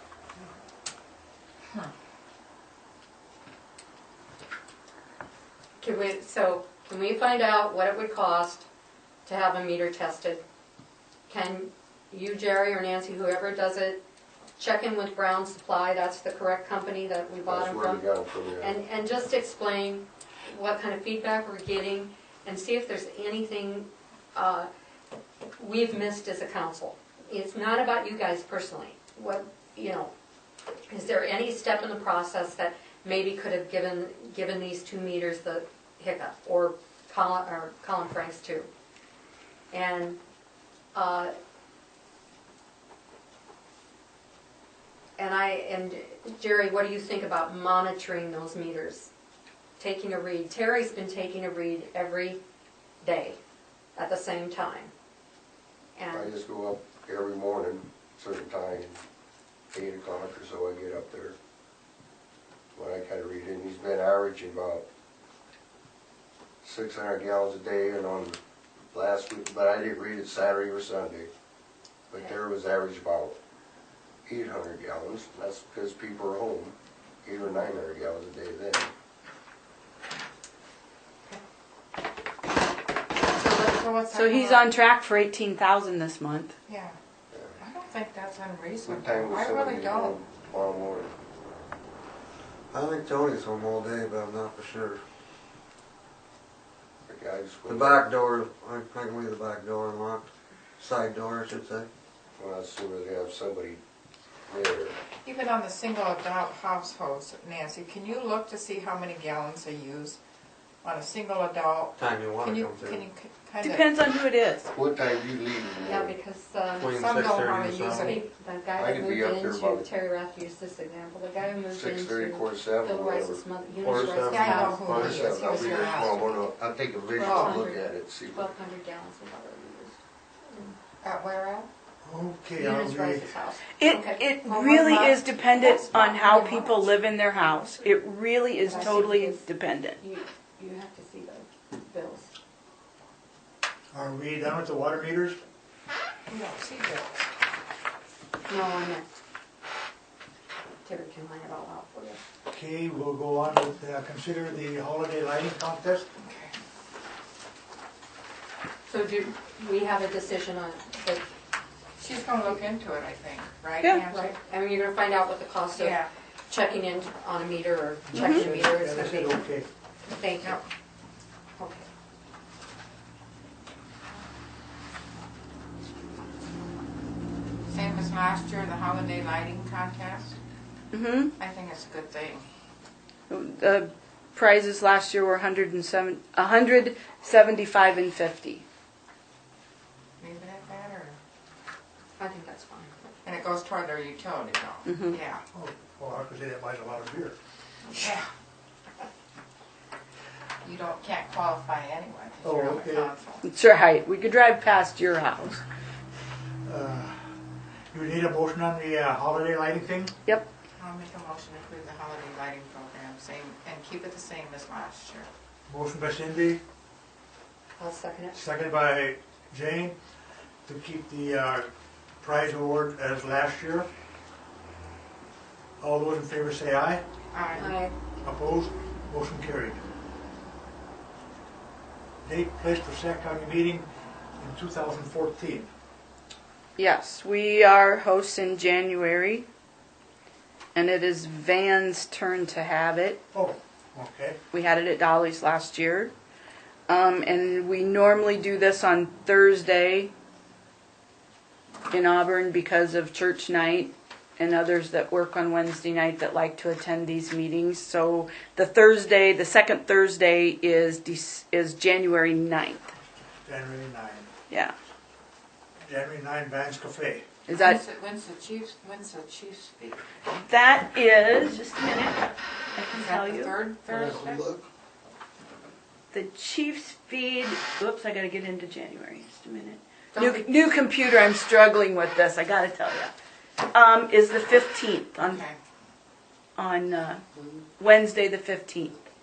Can we, so, can we find out what it would cost to have a meter tested? Can you, Jerry, or Nancy, whoever does it, check in with Brown Supply, that's the correct company that we bought That's them where we from? got it from, yeah. And, and just explain what kind of feedback we're getting, and see if there's anything, uh, we've missed as a council. It's not about you guys personally, what, you know, is there any step in the process that maybe could have given, given these two meters the hiccup, or Colin, or Colin Franks too? And, uh, and I, and Jerry, what do you think about monitoring those meters? Taking a read, Terry's been taking a read every day at the same time. I And, just go up every morning, certain time, eight o'clock or so, I get up there. When I kinda read it, and he's been averaging about six hundred gallons a day, and on last week, but I didn't read it Saturday or Sunday. But there was average about eight hundred gallons, that's because people are home, eight or nine hundred gallons a day then. So what's that So he's for? on track for eighteen thousand this month. Yeah. I don't think that's What time unreasonable. was I somebody really don't. home uh, tomorrow morning? I think Tony's home all day, but I'm not for sure. The guy just The went. back door, I think we the back door unlocked, side door, I should say. Well, as soon as they have somebody there, Even on the single adult households, Nancy, can you look to see how many gallons they use on a single adult? Time you Can wanna you, come can through. you kind of? Depends on who it is. what time you leave in the yeah, morning? because, um, Between Some six don't thirty wanna and use I seven. mean, The guy I that could moved be up there into, about- Terry Rath used this example, the guy who moved Six thirty, into quarter seven, Bill or whatever. Rice's mother, Or Eunice Rice's seven. Yeah, I know house, who Quarter he is. seven, He I'll was be here there tomorrow last. morning, I'll take a visual Well- look at it, see. twelve hundred gallons of water. At where at? Okay, I'll Eunice be, Rice's house. It, Okay. it Well, what really about- is dependent That's not on how very people much. live in their house. It really is I see totally this. dependent. You, you have to see those bills. Are we done with the water meters? We don't see those. No, I meant, Terry can line it all out for you. Okay, we'll go on with, uh, consider the holiday lighting contest. So do, we have a decision on, it, She's gonna look into it, I think, right? Yeah. but, Nancy? right, I mean, you're gonna find out what the cost of Yeah, checking in on a meter or checking a meter is Mm-hmm. Yeah, gonna they said be. okay. Thank you. Yep. Okay. same as last year, the holiday lighting contest. hmm I think it's a good thing. The prizes last year were 107, 175 and 50. Leave it at that, or, I think that's fine. and it goes toward their utility bill. Mhm. Yeah. Oh, well, I could say that buys a lot of beer. Yeah. You don't, can't qualify anyway, 'cause Oh, you're on the okay. council. That's right. We could drive past your house. Uh, You need a motion on the uh, holiday lighting thing? Yep. I'll make a motion to approve the holiday lighting program, same, and keep it the same as last year. Motion by Cindy, I'll second it. second by Jane, to keep the uh, prize award as last year. All those in favor say aye. Aye. Aye. Opposed? Motion carried. Date, place for Sac County meeting in 2014. Yes, we are hosts in January. And it is Van's turn to have it. Oh, okay. We had it at Dolly's last year. Um, and we normally do this on Thursday in Auburn because of church night and others that work on Wednesday night that like to attend these meetings. So the Thursday, the second Thursday is Dec- is January 9th. January 9. Yeah. January 9, Vans Cafe. Is that When's the- When's the chiefs, when's the chiefs speak? that is just a minute. I can Is tell that the you. third Thursday? The Chiefs feed. Oops, I got to get into January. Just a minute. Don't New, new computer. I'm struggling with this. I got to tell you. Um, is the 15th on Okay. on uh, Wednesday the 15th,